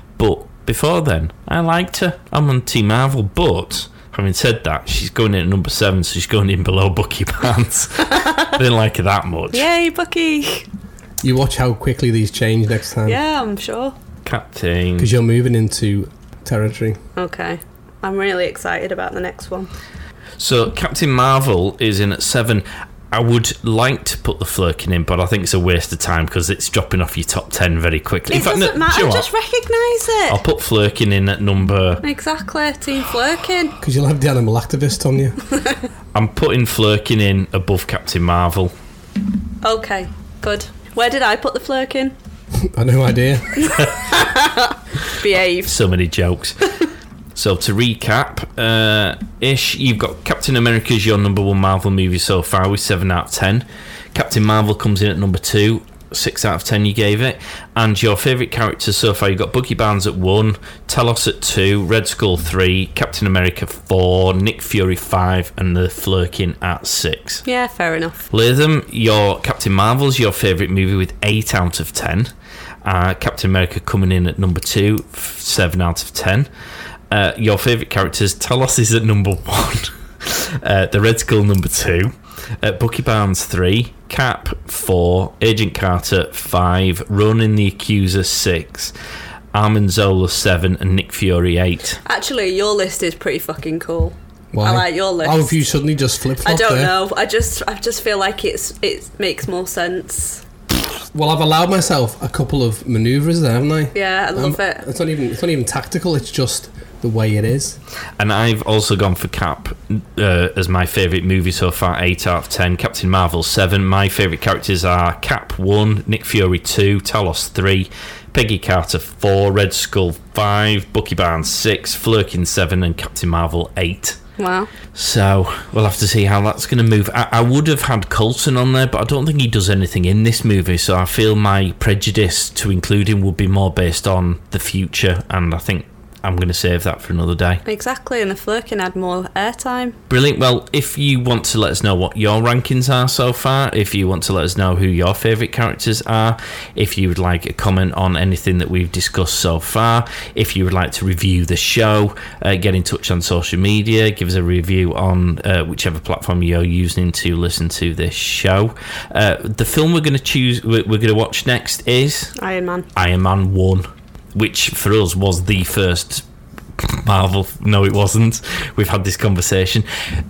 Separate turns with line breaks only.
But before then, I liked her. I'm on Team Marvel, but having said that, she's going in at number seven, so she's going in below Bucky Barnes. I didn't like her that much.
Yay, Bucky!
You watch how quickly these change next time because
Yeah, I'm sure.
Captain.
you're moving into territory.
Okay. I'm really excited about the next one.
So Captain Marvel is in at seven. I would like to put the Flurkin in, but I think it's a waste of time because it's dropping off your top ten very quickly.
it doesn't
no,
matter,
do you know
just
what? Oh.
recognise it.
I'll put Flurkin in at number.
Exactly, Team Flirkin.
Because you'll have the animal activist on you.
I'm putting Flurkin in above Captain Marvel.
Okay, good. Where did I put the Flirkin?
I no idea.
Behave.
so many jokes. so to recap, uh, Ish, you've got Captain America is your number one Marvel movie so far with seven out of ten. Captain Marvel comes in at number two. Six out of ten you gave it, and your favourite character so far you've got Bucky Barnes at one, Talos at two, Red Skull three, Captain America four, Nick Fury five, and the Flurkin at six.
Yeah, fair enough.
Latham, your Captain Marvel's your favourite movie with 8 out of 10. Uh, Captain America coming in at number 2, f- 7 out of 10. Uh, your favourite characters, Talos is at number 1, uh, The Red Skull number 2, uh, Bucky Barnes 3, Cap 4, Agent Carter 5, Ronin the Accuser 6, Armin Zola 7, and Nick Fury 8.
Actually, your list is pretty fucking cool. I like your list.
How have you suddenly just flip
I
flopped
don't
there?
know. I just, I just feel like it's, it makes more sense.
Well, I've allowed myself a couple of manoeuvres there, haven't I?
Yeah, I love
Um,
it.
It's not even it's not even tactical. It's just the way it is.
And I've also gone for Cap uh, as my favourite movie so far, 8 out of 10. Captain Marvel, 7. My favourite characters are Cap, 1, Nick Fury, 2, Talos, 3, Peggy Carter, 4, Red Skull, 5, Bucky Barnes, 6, Flurkin, 7, and Captain Marvel, 8.
Wow.
So we'll have to see how that's going to move. I, I would have had Colson on there, but I don't think he does anything in this movie. So I feel my prejudice to include him would be more based on the future. And I think I'm going to save that for another day.
Exactly, and the Flirkin had more airtime.
Brilliant. Well, if you want to let us know what your rankings are so far, if you want to let us know who your favourite characters are, if you would like a comment on anything that we've discussed so far, if you would like to review the show, uh, get in touch on social media, give us a review on uh, whichever platform you're using to listen to this show. Uh, the film we're going to choose, we're going to watch next is
Iron Man.
Iron Man 1, which for us was the first Marvel. No, it wasn't. We've had this conversation.